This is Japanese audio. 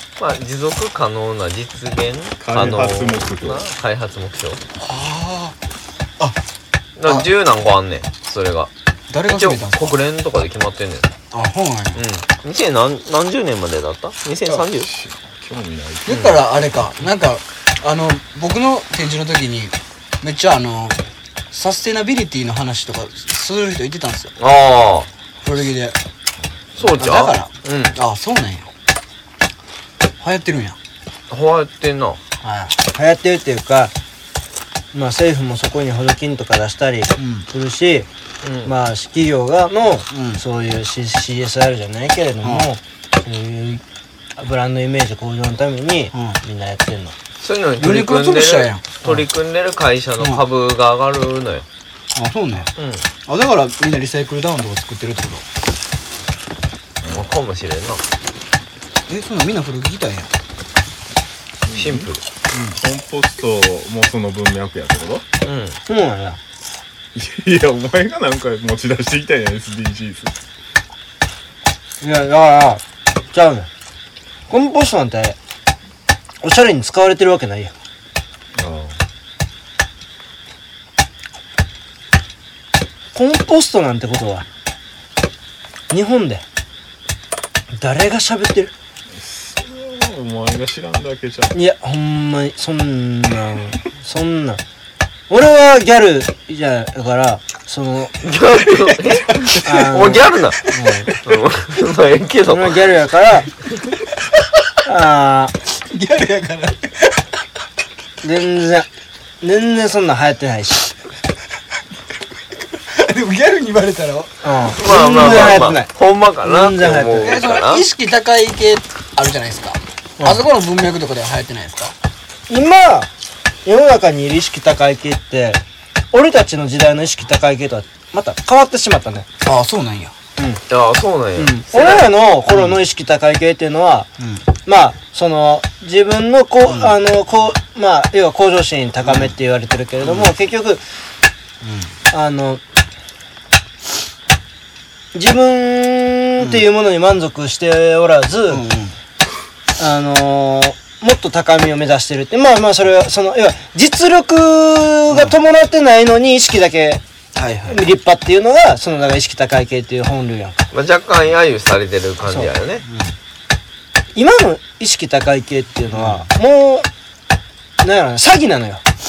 まあ持続可能な実現可能開発目標な開発目標ああだからあ10何個あんねんそれが誰が一決応めたんですか国連とかで決まってんねんあ本来うん2000何何十年までだった ?2030? 興味ないだからあれかなんかあの僕の展示の時にめっちゃあのサステナビリティの話とかする人いてたんですよああ古着でそうじゃあんだからうんあそうなんや流行ってるんやこうやってんなはい流行ってるっていうかまあ政府もそこに補助金とか出したりするし、うんまあ企業がの、うんそういう、C、CSR じゃないけれども、そういうブランドイメージ向上のためにうみんなやってんの、そういうのに取り組んでユニクロ潰るしたやん取り組んでる会社の株が上がるのよあそうねうんあだからみんなリサイクルダウンとか作ってるってこまあかもしれんなとえそんなんみんな古着着たいやんシンプルコンポストもその文脈やってこうんそうなんやといやお前がなんか持ち出してきたんや SDGs いやだからちゃうねんコンポストなんておしゃれに使われてるわけないやんあコンポストなんてことは日本で誰が喋ってるあお前が知らんだけじゃんいや、ほんまに、そんなん、そんなん。俺はギャルじゃ、だから、その、ギャルもうギャルなうんまあええけど俺はギャルやから、 あー、ギャルやから全然、全然そんなん流行ってないし。 でもギャルに言われたらうん。まあまあま全然流あ行ってまなあい。ほんまかなって思うえそからの意識高い系あるじゃないですか、あそこの文脈とかでは流行ってないですか今世の中にいる意識高い系って俺たちの時代の意識高い系とはまた変わってしまったねああそうなんやああそうなんや、俺らの頃の意識高い系っていうのは、まあその自分のこう、あのこうまあ要は向上心高めって言われてるけれども、結局、あの自分っていうものに満足しておらず、うんうんあのーもっと高みを目指してるってまあまあそれはその要は実力が伴ってないのに意識だけはいはい立派っていうのがそのだから意識高い系っていう本流やんかまあ、若干揶揄されてる感じやよね今の意識高い系っていうのはもうなんやろな詐欺なのよ